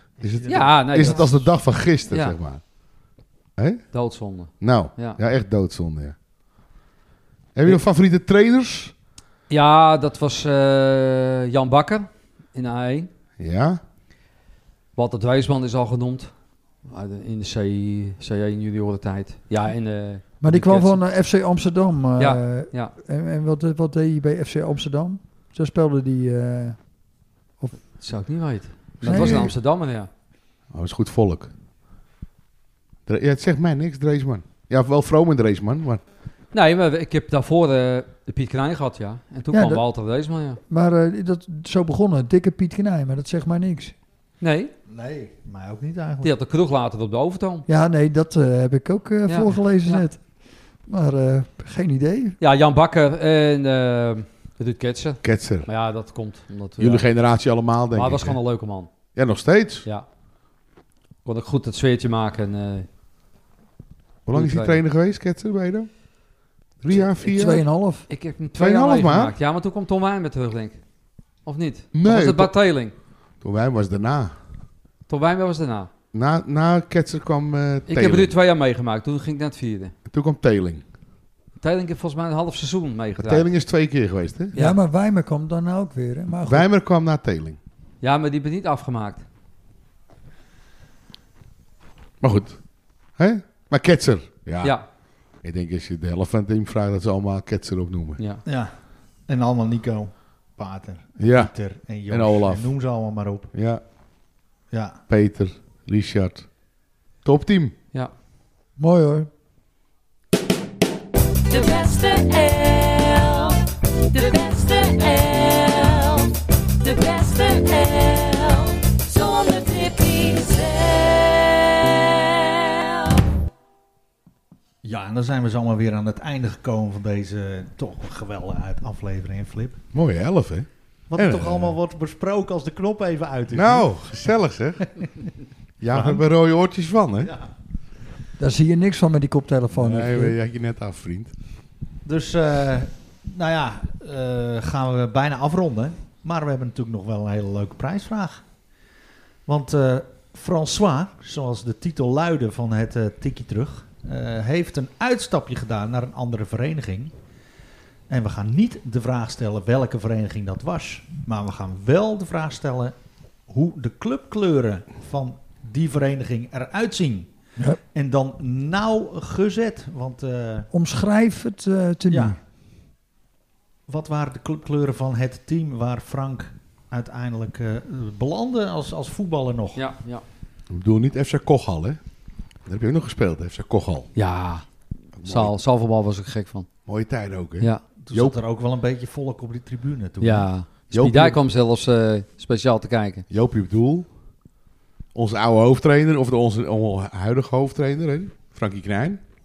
is het, Ja, nee, is dat het als de dag van gisteren, Ja. zeg maar. doodzonde. Nou, ja, Ja. echt doodzonde, ja. Heb je nog favoriete trainers? Ja, dat was eh, Jan Bakker in de A1. Ja. Walter Dwijsman is al genoemd. Maar de- In de C, C1 juniorentijd. Ja, en eh, Maar die Die kwam kids. van eh, FC Amsterdam. eh, ja. En, en wat, eh, wat deed hij bij FC Amsterdam? Zo speelde die. eh, dat zou ik niet weten. Dat Nee. was nou in Amsterdam, maar ja. Oh, dat is goed volk. Dre- ja, het zegt mij niks, Dreesman. Ja, wel Vroom en Dreesman, maar... Nee, maar ik heb daarvoor eh, de Piet Krijn gehad, ja. En toen Ja, kwam dat- Walter Dwijsman, ja. maar eh, dat, zo begonnen. Dikke Piet Knij, maar dat zegt mij niks. Nee, Nee, mij ook niet eigenlijk. die had de kroeg later op de overtoon. Ja, nee, dat eh, heb ik ook eh, Ja. voorgelezen Ja. net. Maar eh, geen idee. Ja, Jan Bakker en eh Ruud Ketsen. Ketser. Maar ja, dat komt omdat... we- Jullie ja. generatie allemaal, denk Maar ik. het was hè? gewoon een leuke man. Ja, nog steeds. Ja. Kon ik goed het zweertje maken. En, eh, Hoe lang is die trainer geweest, Ketser, bij je dan? Drie jaar, vier jaar? Tweeënhalf. ik heb hem twee jaar Tweeënhalf maar? meegemaakt. Ja, maar toen kwam Tom Wijn met terug, denk ik. Of niet? Nee, Of was het Tom- Bart Teling? Toen wij was daarna. Tom Wijn was daarna. Na, na Ketser kwam eh, Ik Teling. heb Ruud twee jaar meegemaakt. Toen ging ik naar het vierde. Toen kwam Teling. Teling heeft volgens mij een half seizoen meegedraaid. Teling is twee keer geweest, hè? Ja. Ja. maar Wijmer kwam daarna ook weer. Hè? Maar goed. Wijmer kwam na Teling. Ja, maar die ben niet afgemaakt. Maar goed. Hè? Maar Ketser. Ja. Ja. ja. Ik denk als je de helft van het team vraagt dat ze allemaal Ketser opnoemen. Ja, en allemaal Nico, Pater, Ja. Pieter en Jos. En Olaf. noem ze allemaal maar op. Ja. Ja, Peter, Richard. Topteam. Mooi hoor. De beste elf. De beste elf. De beste elf. Zonder Tippy zelf. ja en dan zijn we zo maar weer aan het einde gekomen van deze eh, toch geweldige uit- aflevering, hè, Flip. Mooie elf, hè? Wat er En, toch eh, allemaal wordt besproken als de knop even uit is. Nou, gezellig, hè? Ja, we hebben rode oortjes van, hè? Ja. Daar zie je niks van met die koptelefoon. Nee, we- je had je net af, vriend. Dus, eh, nou ja, eh, gaan we bijna afronden. Maar we hebben natuurlijk nog wel een hele leuke prijsvraag. Want eh, François, zoals de titel luidde van het eh tikkie terug, eh, heeft een uitstapje gedaan naar een andere vereniging. En we gaan niet de vraag stellen welke vereniging dat was. Maar we gaan wel de vraag stellen hoe de clubkleuren van die vereniging eruit zien. Ja. En dan nauwgezet, want... eh, Omschrijf het eh tenue. ja. Wat waren de clubkleuren van het team waar Frank uiteindelijk eh, belandde als, als voetballer nog? Ja, ja. Ik bedoel niet FC Kochal, hè? Daar heb je ook nog gespeeld, hè? FC Kochal. Ja, Mooie- zaal, zaalvoetbal was ik gek van. Mooie tijd ook, hè? Ja, Toen Joop. zat er ook wel een beetje volk op die tribune toen. ja. Joop- Die daar kwam zelfs eh, speciaal te kijken. Joopie op doel. Onze oude hoofdtrainer, of de, onze, onze huidige hoofdtrainer, hè? Frankie Knijn.